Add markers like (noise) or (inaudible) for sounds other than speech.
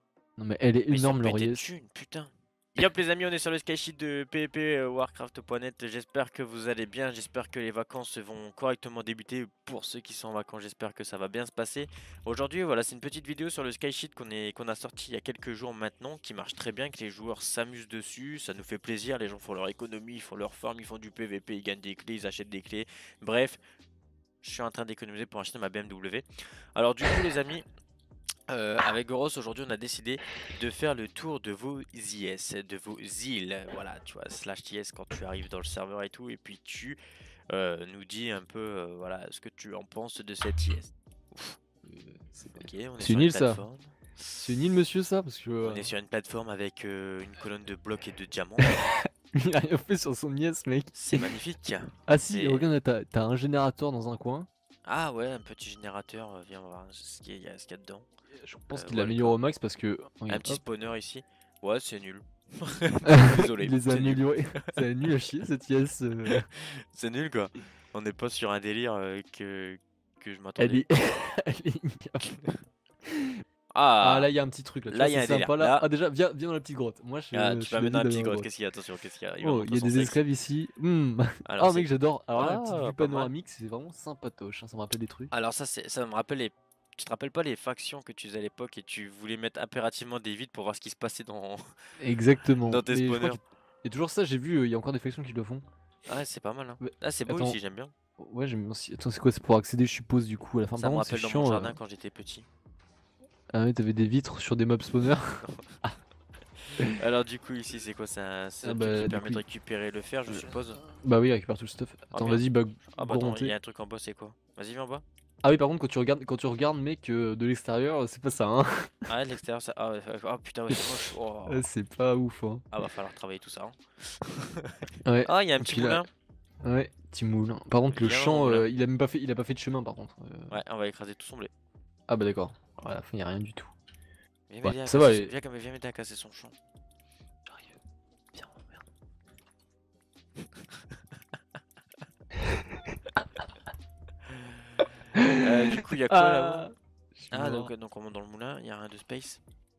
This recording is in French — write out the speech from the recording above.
Non, mais elle est Mais énorme, leur thunes, putain. Yop les amis, on est sur le skysheet de PvP euh, Warcraft.net. J'espère que vous allez bien, j'espère que les vacances vont correctement débuter pour ceux qui sont en vacances. J'espère que ça va bien se passer. Aujourd'hui, voilà, c'est une petite vidéo sur le skysheet qu'on qu'on a sorti il y a quelques jours maintenant, qui marche très bien, que les joueurs s'amusent dessus, ça nous fait plaisir. Les gens font leur économie, ils font leur farm, ils font du PvP, ils gagnent des clés, ils achètent des clés. Bref, je suis en train d'économiser pour acheter ma BMW. Alors du coup, les amis. Euh, avec Goros, aujourd'hui, on a décidé de faire le tour de vos IS, de vos îles. Voilà, tu vois, slash IS quand tu arrives dans le serveur et tout, et puis tu euh, nous dis un peu, euh, voilà, ce que tu en penses de cette IS. Ouf, C'est ok, on est C'est sur une île, ça. c'est une île, monsieur, ça Parce que. On est sur une plateforme avec euh, une colonne de blocs et de diamants. (laughs) (laughs) Il a rien fait sur son IS, mec. C'est magnifique. Ah, si, regarde, t'as un générateur dans un coin. Ah ouais, un petit générateur. euh, Viens voir ce qu'il y, a- ce qu'il y a dedans. Je pense Euh, qu'il ouais, l'améliore au max parce que. Un regarde, petit hop. spawner ici. Ouais, c'est nul. (laughs) (laughs) Il Désolé. les améliorés. C'est nul à chier cette IS. euh. C'est nul quoi. On n'est pas sur un délire euh, que, que je m'attendais. Elle est. Elle est. Ah, Ah, là, il y a un petit truc là. là, il y a un délire. sympa, là. Là- Ah, déjà, viens, viens dans la petite grotte. Moi, je. Ah, je tu suis vas dans la grotte. Qu'est-ce qu'il y a Attention, qu'est-ce qu'il y a Oh, il montrer y a des esclaves ici. (laughs) Alors, Ah, mec, j'adore. Alors là, la petite Ah, vue panoramique, c'est vraiment sympatoche. hein, Ça me rappelle des trucs. Alors ça, ça me rappelle les... Tu te rappelles pas les factions que tu faisais à l'époque et tu voulais mettre impérativement des vides pour voir ce qui se passait dans... (laughs) Exactement. Dans tes je spawners. a toujours ça, j'ai vu, euh, il y a encore des factions qui le font. Ah, c'est pas mal. Hein. Mais- Ah, c'est beau attends. ici, j'aime bien. Ouais, j'aime bien aussi. Attends, c'est quoi C'est pour accéder, je suppose, du coup, à la fin? Ça me rappelle dans chiant. mon euh, jardin quand j'étais petit. Ah ouais, t'avais des vitres sur des mobs spawners. (laughs) Alors du coup, ici, c'est quoi C'est un, Ah bah, truc qui du permet coup, de récupérer le fer, je euh, suppose. bah oui, récupère tout le stuff. Attends, vas-y, bah, Ah bah il y a un truc en bas, c'est quoi? Vas-y, viens en bas. Ah oui, par contre, quand tu regardes, quand tu regardes mec, euh, de l'extérieur, c'est pas ça, hein. Ah, de l'extérieur, ça... Ah, ah, putain, ouais, c'est moche. (laughs) Oh. C'est pas ouf, hein. Ah, va falloir travailler tout ça. hein. (laughs) Ouais. Ah, il y a un Et petit puis là- moulin. Ouais, petit moulin. Par contre, le champ, moulin. euh, il a même pas fait, il a pas fait de chemin, par contre. Euh, Ouais, on va écraser tout son blé. Ah bah d'accord. À la fin, y a rien du tout. Ouais, ça va, casser- et- Viens, comme- viens m'aider à casser son champ. J'arrive. Viens, merde. (laughs) Euh, du coup, il y a quoi là-haut? Ah, mort. donc, donc on monte dans le moulin, il y a rien de space.